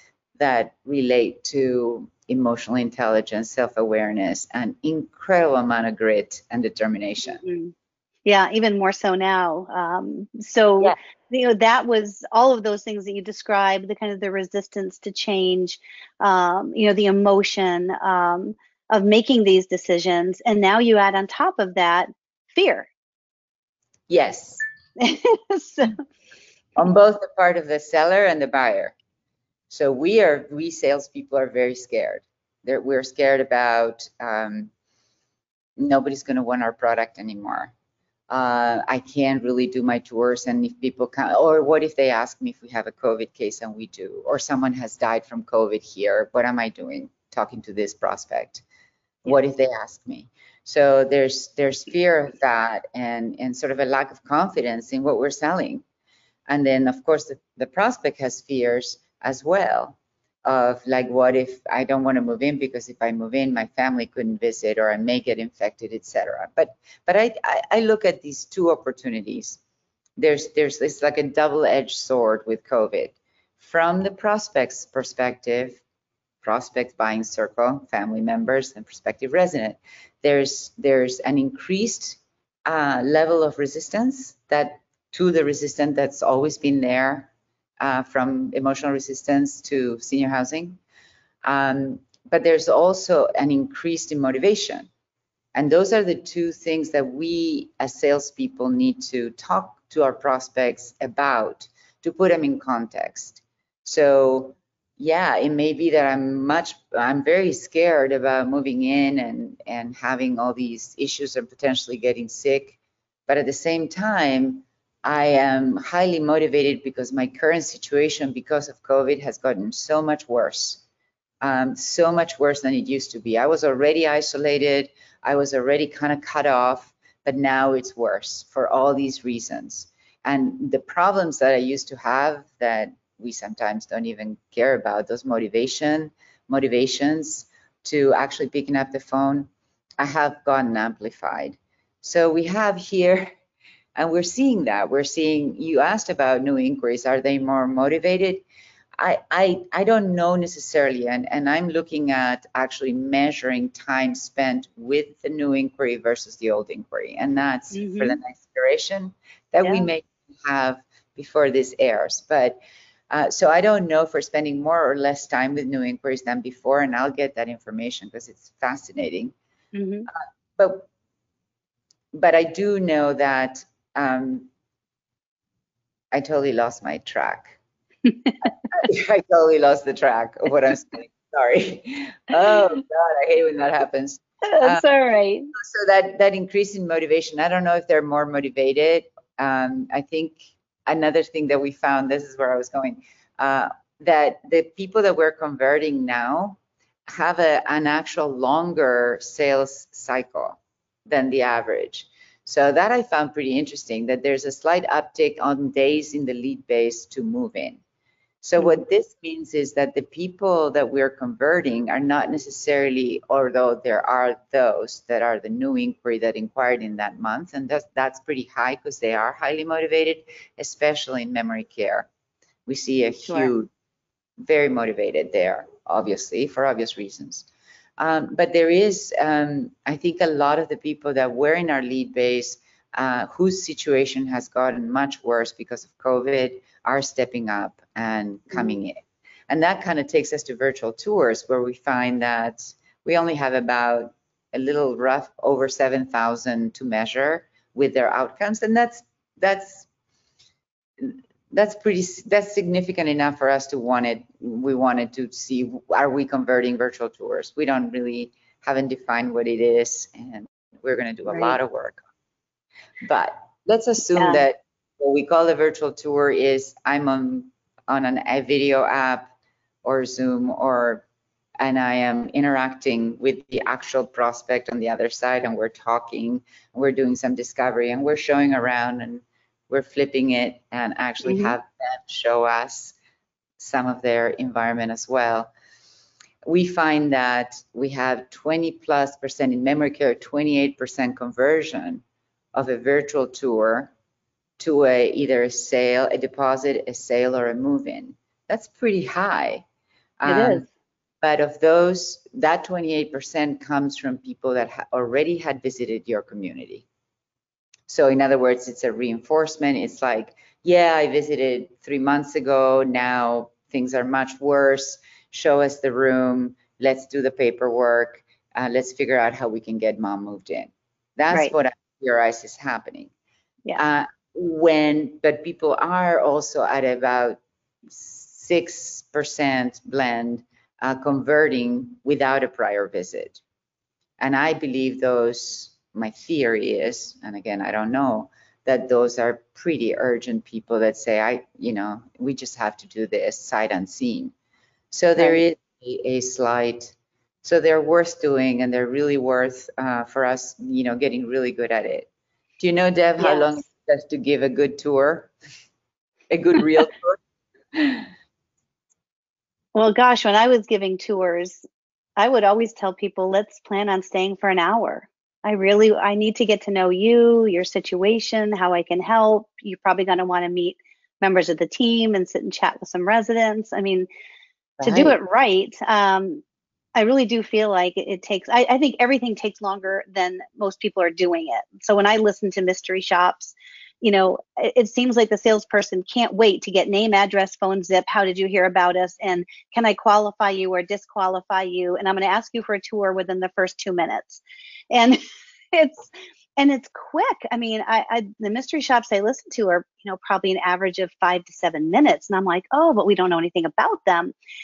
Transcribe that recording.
that relate to emotional intelligence, self-awareness, and incredible amount of grit and determination. Mm-hmm. Yeah, even more so now. Um, so yeah. you know that was all of those things that you described, the kind of the resistance to change, um, you know, the emotion um, of making these decisions, and now you add on top of that fear. Yes. so. On both the part of the seller and the buyer. So we are, we salespeople are very scared. They're, we're scared about um, nobody's going to want our product anymore. Uh, I can't really do my tours, and if people come, or what if they ask me if we have a COVID case and we do, or someone has died from COVID here, what am I doing talking to this prospect? What if they ask me? So there's there's fear of that, and and sort of a lack of confidence in what we're selling, and then of course the, the prospect has fears as well of like what if I don't want to move in because if I move in my family couldn't visit or I may get infected etc. But but I, I, I look at these two opportunities. There's there's it's like a double-edged sword with COVID. From the prospect's perspective, prospect buying circle, family members, and prospective resident, there's there's an increased uh, level of resistance that to the resistance that's always been there uh, from emotional resistance to senior housing. Um, but there's also an increase in motivation. And those are the two things that we as salespeople need to talk to our prospects about to put them in context. So yeah, it may be that I'm much, I'm very scared about moving in and, and having all these issues and potentially getting sick. But at the same time, I am highly motivated because my current situation because of COVID has gotten so much worse, um, so much worse than it used to be. I was already isolated. I was already kind of cut off, but now it's worse for all these reasons. And the problems that I used to have that we sometimes don't even care about, those motivation, motivations to actually picking up the phone, I have gotten amplified. So we have here and we're seeing that. We're seeing, you asked about new inquiries. Are they more motivated? I, I, I don't know necessarily, and, and I'm looking at actually measuring time spent with the new inquiry versus the old inquiry, and that's mm-hmm. for the next iteration that yeah. we may have before this airs. But uh, so I don't know if we're spending more or less time with new inquiries than before, and I'll get that information because it's fascinating. Mm-hmm. Uh, but but I do know that um, I totally lost my track. I, totally lost the track of what I'm saying. Sorry. Oh God, I hate when that happens. That's uh, all right. So that that increase in motivation. I don't know if they're more motivated. Um, I think another thing that we found. This is where I was going. Uh, that the people that we're converting now have a, an actual longer sales cycle than the average. So that I found pretty interesting that there's a slight uptick on days in the lead base to move in. So what mm-hmm. this means is that the people that we're converting are not necessarily, although there are those that are the new inquiry that inquired in that month, and that's, that's pretty high because they are highly motivated, especially in memory care. We see a sure. huge, very motivated there, obviously, for obvious reasons. Um, but there is, um, I think, a lot of the people that were in our lead base uh, whose situation has gotten much worse because of COVID are stepping up and coming mm-hmm. in. And that kind of takes us to virtual tours where we find that we only have about a little rough over 7,000 to measure with their outcomes. And that's, that's, that's pretty, that's significant enough for us to want it. We wanted to see, are we converting virtual tours? We don't really, haven't defined what it is. And we're going to do a right. lot of work. But let's assume yeah. that what we call a virtual tour is I'm on on an, a video app or Zoom or and I am interacting with the actual prospect on the other side and we're talking, we're doing some discovery and we're showing around and we're flipping it and actually mm-hmm. have them show us some of their environment as well. We find that we have 20 plus percent in memory care, 28% conversion of a virtual tour to a either a sale, a deposit, a sale, or a move-in. That's pretty high. It um, is. But of those, that 28% comes from people that ha- already had visited your community. So in other words, it's a reinforcement. It's like, yeah, I visited three months ago. Now things are much worse. Show us the room. Let's do the paperwork. Uh, let's figure out how we can get mom moved in. That's right. what I theorize is happening. Yeah. Uh, when, but people are also at about 6% blend uh, converting without a prior visit. And I believe those, my theory is, and again, I don't know, that those are pretty urgent people that say, I, you know, we just have to do this sight unseen. So there is a, a slight, so they're worth doing and they're really worth uh, for us, you know, getting really good at it. Do you know, Deb, yes. how long just to give a good tour, a good real tour? Well, gosh, when I was giving tours, I would always tell people, let's plan on staying for an hour. I really, I need to get to know you, your situation, how I can help. You're probably going to want to meet members of the team and sit and chat with some residents. I mean, right. to do it right, um, I really do feel like it, takes, I, I, think everything takes longer than most people are doing it. So when I listen to mystery shops, you know, it, it seems like the salesperson can't wait to get name, address, phone zip. How did you hear about us? And can I qualify you or disqualify you? And I'm going to ask you for a tour within the first two minutes. And it's, and it's quick. I mean, I, I, the mystery shops I listen to are, you know, probably an average of five to seven minutes, and I'm like, oh, but we don't know anything about them.